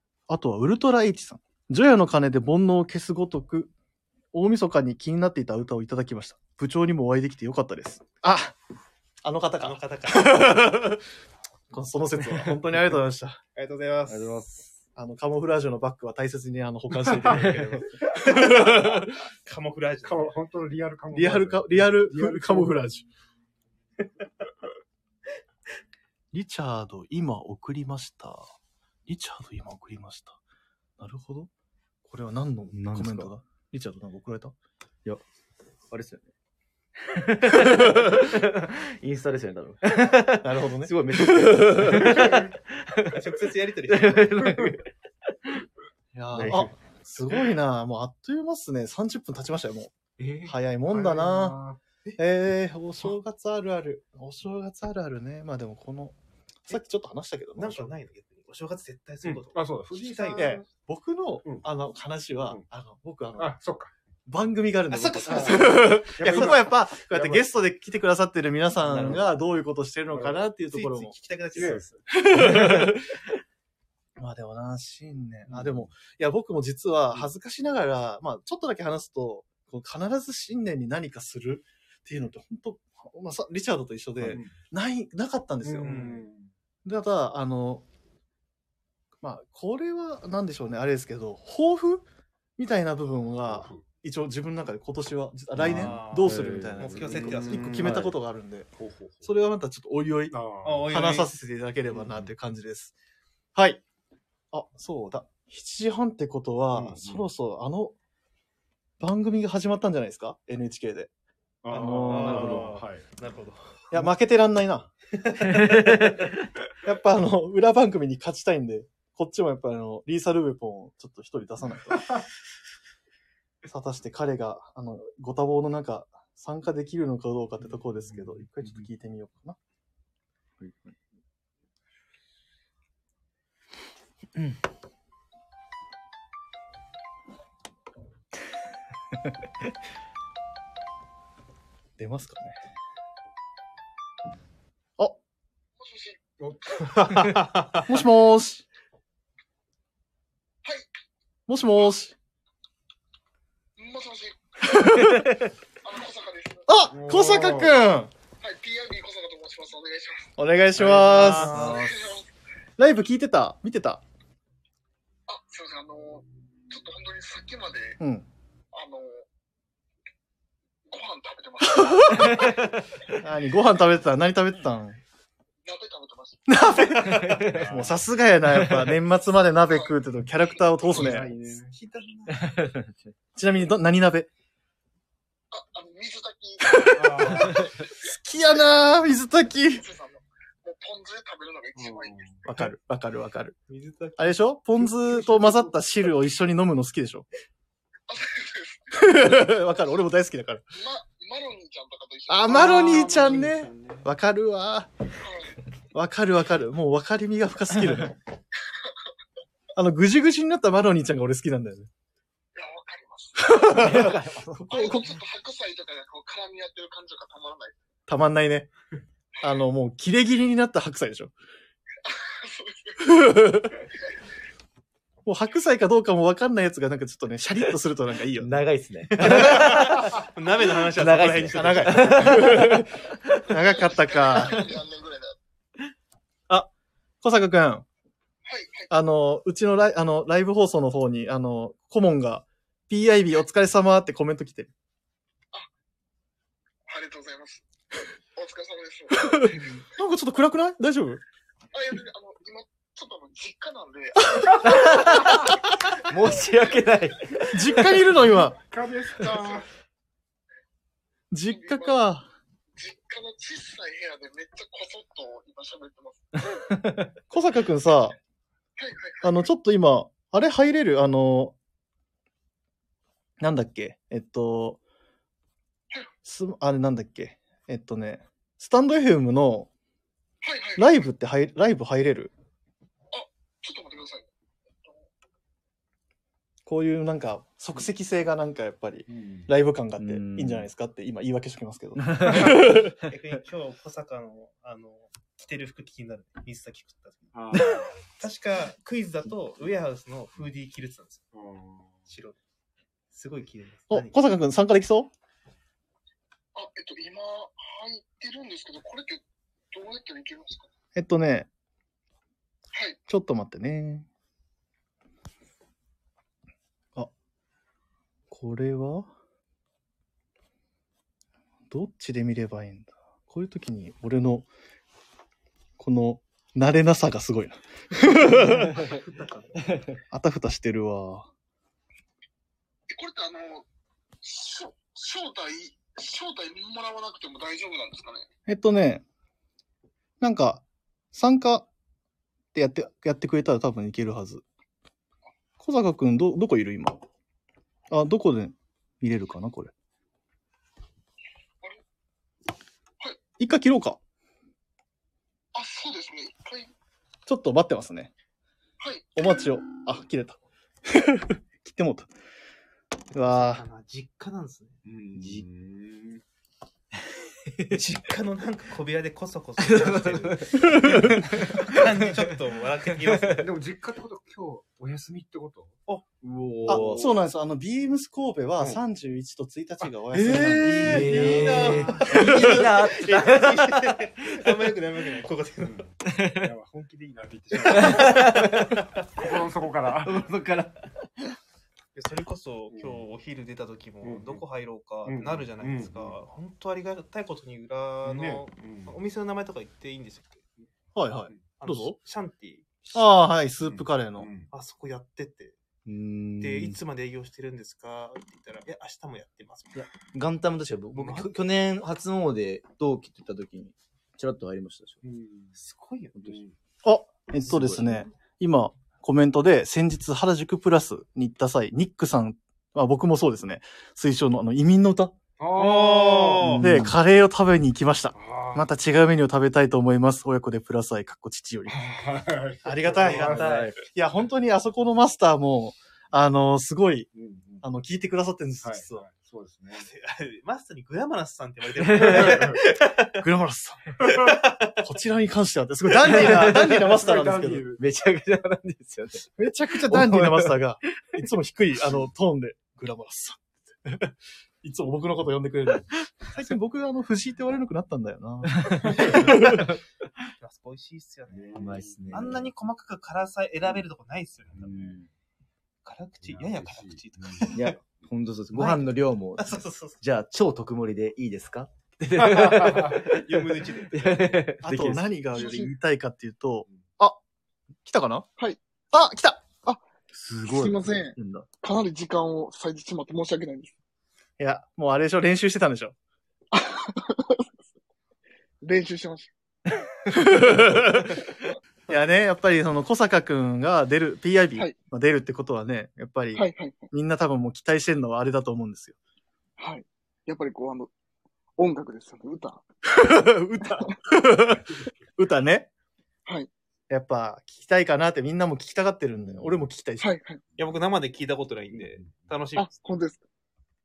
あとはウルトラ H さん。除夜の鐘で煩悩を消すごとく、大晦日に気になっていた歌をいただきました。部長にもお会いできてよかったです。ああの方あのか。 方から。ありこのその説は本当にありがとうございました。がとうございます。。ありがとうございます あの、カモフラージュのバッグは大切にあの保管していただければ。カモフラージかュ。も本当のリアルカモフリラーアジュル カ、リアルリアルカカモモフフラージュ。 リチャード、今送りました。リチャード、今送りました。なるほど。これは何のコ何ですかメントだリチャードなんか送られたあれですよね。インスタですよなね、るほど多分。ねす。ごいめちゃくちゃ。直接やりとり してる。いやねーあ、すごいな。もうあっという間っすね。30分経ちましたよ、もう。えー早いもんだな。ええお正月あるある。お正月あるあるね。まあでもこの、さっきちょっと話したけどねなんかないの逆に。お正月絶対そういうこと。あ、そうだ、藤井さん。ええ僕のうん、あの、話は、うんあの、僕あの、あ、そっか。番組があるんで。あそっか僕そっかいや、そこはやっぱ、こうやってゲストで来てくださってる皆さなるんほがどういうことしてるのかなっていうつといついころ聞も。きたくなっちゃねう。まあでもな、新年。あ、でも、いや、僕も実は恥ずかしながら、まあちょっとだけ話すと、こう必ず新年に何かするっていうのって本当まあさ、リチャードと一緒で、ない、なかったんですよ。うんただ、あの、まあ、これは何でしょうね、あれですけど、抱負みたいな部分が、一応自分の中で今年は、じあ来年あーどうするみたいなやつ、目標設定はする一個決めたことがあるんで、ほうほうそれはまたちょっとおいおいほうあおいおい話させていただければなっていう感じです。はい。あ、そうだ。7時半ってことは、うんうんそろそろあの、番組が始まったんじゃないですか ?NHK で。あーあーー、なるほどはい。なるほ ど。いや、負けてらんないな。やっぱあの、裏番組に勝ちたいんで、こっちもやっぱりあの、リーサルウェポンをちょっと一人出さないと。果たして彼が、あの、ご多忙の中、参加できるのかどうかってところですけど、一回ちょっと聞いてみようかな。出ますかね。お もしもーし。はいもしもーし。 もしもし。あの、小坂です。あおー小坂くんはい、PIB 小坂と申します。お願いします。お願いします。ああーライブ聞いてた見てたすいません、あの、ちょっと本当にさっきまで、うん。あの、ご飯食べてま した。何ご飯食べてた何食べてたん鍋食べてました。もうさすがやな、やっ ぱ。年末まで鍋食うってとキャラクターを通すね。聞いたちなみにど、何鍋好あ、あの、水炊き、きやなー水炊き。水さ んの、もうポン酢で食べるのが一番いいです。わかる、わかる、わかる。水炊あれでしょポン酢と混ざった汁を一緒に飲むの好きでし ょあ、そうです。わかる、俺も大好きだから。ま、マロニーちゃんとかと一緒あ、に。マロニーちゃんね。わかるわー。はいわかるわかる。もう分かりみが深すぎるね。 あの、ぐじぐじになったマロニーちゃんが俺好きなんだよね。いや、わかります。こあのこちょっと白菜とかがこう絡み合ってる感じがたまらない。たまんないね。あの、もうキレ切りになった白菜でしょ。 そうです。もう白菜かどうかも分かんないやつがなんかちょっとね、シャリッとするとなんかいいよね。長いっすね。き。 鍋の話はそこら辺にしあて長た。い。長かった か。 3年ぐらいだ。小坂くん、はい、はい。あの、うちのライあのライブ放送の方に、あの、顧問が PIB お疲れ様ってコメント来てる。ありがとうございます。お疲れ様です。なんかちょっと暗くない大丈夫あ、いや、あの、今、ちょっとあの実家なんで、申し訳ない。実家にいるの今。かです か。実家か。実家の小さい部屋でめっちゃこそっと今喋ってます。小坂くんさ、はいはいあの、ちょっと今、あれ入れるあの、なんだっけえっと、す、あれなんだっけえっとね、スタンド FM のはいはい。ライブって入、ライブ入れるちょっと待ってください。こういうなんか、即席性がなんかやっぱり、うんライブ感があっていいうんんじゃないですかって今言い訳しときますけど。逆に今日、小坂の、あの、着てる服気になる。水炊き食った時。あ確か、クイズだと、ウェアハウスのフーディー着るってたんですよ。ー白で。すごい綺麗です。お、何小坂くん参加できそうあ、えっと、今、入ってるんですけど、これってどうやっていけるんですかえっとね、はい。ちょっと待ってね。これはどっちで見ればいいんだこういう時に俺の、この、慣れなさがすごいな。あたふたしてるわ。えこれってあの、しょ招待、招待もらわなくても大丈夫なんですかねえっとね、なんか、参加ってやって、やってくれたら多分いけるはず。小坂くん、ど、どこいる今あ、どこで見れるかなこれ。一回切ろうか。あ、そうですね。一回、ちょっと待ってますね。はい。お待ちを。あ、切れた。 切ってもうた。うわあ実家なんですね。うんじ実家のなんか小部屋でこそこそ話してる感じちょっと笑ってきますね。でも実家ってこと今日お休みってことあ、あお、そうなんです。あの、ビームス神戸ははい31と1日がお休みなんで。ええー、ー、いいなっていいなぁ。あんまよくない、あんまよ くない。ここで。いや本気でいいなって言ってしまった。心の底 から。そっから。それこそ今日お昼出た時もうんどこ入ろうかってなるじゃないですか。うん本当ありがたいことに裏の、ねお店の名前とか言っていいんですよ。はいはい。あどのうぞ。シャンティ。ああー、はい、スープカレーの。あそこやってて。うんで、いつまで営業してるんですかって言ったら、いや、明日もやってます。ガンタム確か僕、僕きょ去年初詣同期って言った時に、ちらっと入りましたでしょ。うんすごいよね。あ、えっとですね、今、コメントで、先日原宿プラスに行った際、ニックさん、あ僕もそうですね、推奨のあの移民の歌あうんで、カレーを食べに行きました。あ。また違うメニューを食べたいと思います。親子でプラス愛、かっこ父より。ありがたい、ありがたい。いや、本当にあそこのマスターも、あの、すごい、うんうんあの、聞いてくださってるんです、はい実は。はいそうですね。 マスターにグラマラスさんって言われてる。グラマラスさん。 こちらに関してはって、すごいダンディー な、ダンディーなマスターなんですけど。めちゃくちゃなんですよね。めちゃくちゃダンディーなマスターが、いつも低い、あの、トーンで、グラマラスさん って。いつも僕のこと呼んでくれる。最近僕があの、藤井って言われなくなったんだよ な。あ そこ美味しいっすよね。うまいっすね。あんなに細かく辛さ選べるとこないっすよね。うん。辛口、やや辛口とか。いや、ほんとそうです。ご飯の量もあ、、そうそうそう。 じゃあ、超特盛りでいいで すか4分の1で。あと何がより言いたいかっていうとうん、あ、来たかなはい。あ、来たすすいません。んだ。かなり時間を割いてしまって申し訳ないです。いや、もうあれでしょ、練習してたんでしょ。練習しました。いやね、やっぱりその小坂くんが出る、PIB、はいまあ出るってことはね、やっぱりはいはいはい。みんな多分もう期待してるのはあれだと思うんですよ。はい。やっぱりこう、あの、音楽ですよね、歌。歌 歌ね。はい。やっぱ聞きたいかなってみんなも聞きたがってるんだよ。俺も聞きたいし。はいはい。いや、僕生で聞いたことないんで、楽しみあです。、本当ですか。